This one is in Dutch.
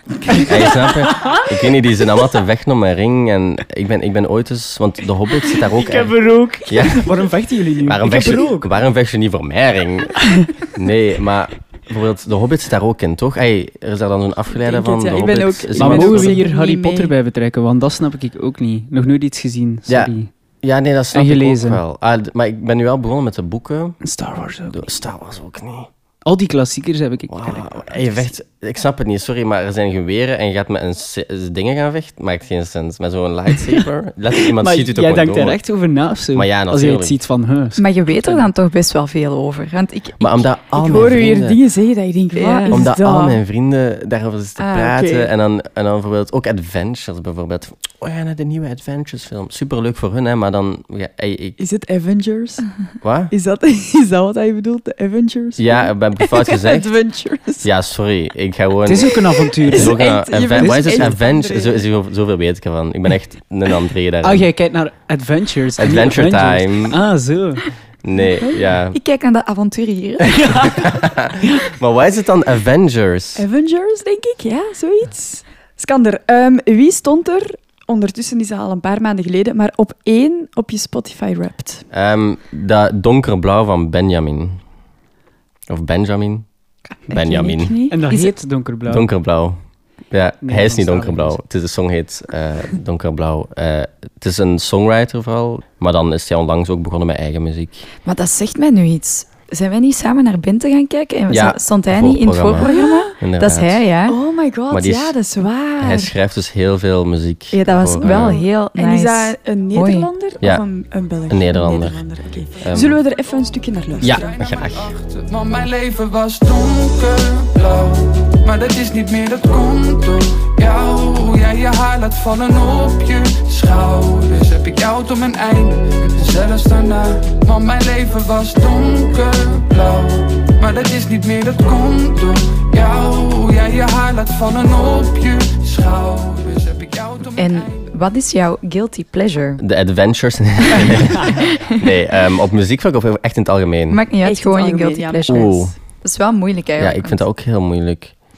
Ja, je snapt het? Ik weet niet, die zijn allemaal te vechten om mijn ring. En ik ben, ik ben ooit eens... Want de Hobbit zit daar ook... erg- er ook. Ja. Waarom vechten jullie nu? Waarom vecht, je, waarom vecht je niet voor mij ring? Nee, maar bijvoorbeeld de Hobbit zit daar ook in, toch? Ey, er is daar dan zo'n afgeleide Ik denk van. het, ja. de Ik ben Hobbit ook- is ik Maar ben iemand- ook mogen we zo hier niet Harry mee. Potter bij betrekken? Want dat snap ik ook niet. Nog nooit iets gezien, sorry. Ja, nee, dat snap En ik ook gelezen. wel. Ah, d- maar ik ben nu wel begonnen met de boeken. Star Wars ook. De Star Wars ook niet. Al die klassiekers heb ik eigenlijk Wauw. nog nooit Ey, Ah, je gezien. vecht, ik snap het niet, sorry, maar er zijn geweren en je gaat met een se- dingen gaan vechten. Maakt geen sens. Met zo'n lightsaber. Let iemand Maar ziet het ook jij gewoon denkt door. er echt over na of zo. Maar ja, Als je het natuurlijk. ziet van heus. Maar je weet er dan toch best wel veel over. Want ik, Maar omdat al Ik mijn hoor u hier vrienden- dingen zeggen dat ik denk, wat Ja. is Omdat dat? al mijn vrienden daarover zitten te Ah, praten. oké. En, dan, en dan bijvoorbeeld ook Adventures bijvoorbeeld. Oh ja, naar de nieuwe Adventures film. Superleuk voor hun, hè, maar dan... Ja, ey, ik, Is het Avengers? wat? Is dat, is dat wat hij bedoelt, de Avengers? Ja, heb ik fout gezegd? Adventures. Ja, sorry. Ik ga gewoon... Het is ook een avontuur. Het is hè? ook een echt- je aven- bent wat is echt het? een Adventure? André. Zo, zo- zoveel weet ik ervan. Ik ben echt een André daar. Ah, jij kijkt naar Adventures. en niet Adventure Avengers. Time. Ah, zo. Nee, ja. ik kijk naar de avonturier. Maar wat is het dan? Avengers? Avengers, denk ik, ja, zoiets. Skander, ehm, wie stond er, ondertussen is dat al een paar maanden geleden, maar op één op je Spotify Wrapped? Ehm, dat donkerblauw van Benjamin. Of Benjamin? Benjamin. Dat ken ik niet. En dat Is- heet donkerblauw. Donkerblauw. Ja, Nee, hij is dan niet staat donkerblauw. het Het is de song heet eh, Donkerblauw. Eh, het is een songwriter vooral, maar dan is hij onlangs ook begonnen met eigen muziek. Maar dat zegt mij nu iets. Zijn wij niet samen naar Ben te gaan kijken? En Ja, stond hij niet in het voorprogramma. voorprogramma? Dat is hij, ja. Oh my god, Maar die is- ja, dat is waar. Hij schrijft dus heel veel muziek. Ja, dat was voor, eh, wel heel nice. En is dat een Mooi. Nederlander Ja. of een, een Belg? Een Nederlander. oké. ehm, Zullen we er even een stukje naar Ja, luisteren? graag. Want mijn leven was donkerblauw Maar dat is niet meer, dat komt door jou Hoe jij je haar laat vallen op je schouders Heb ik jou tot mijn einde, en zelfs daarna Want mijn leven was donkerblauw Maar dat is niet meer, dat komt door jou Hoe jij je haar laat vallen op je schouders Heb ik jou tot mijn En wat is jouw guilty pleasure? De Adventures. nee, ehm, op muziekvak of echt in het algemeen? Maakt niet uit, Echt in gewoon het je algemeen, guilty ja. pleasure. Oeh. Dat is wel moeilijk Ja, eigenlijk. ik vind dat ook heel moeilijk.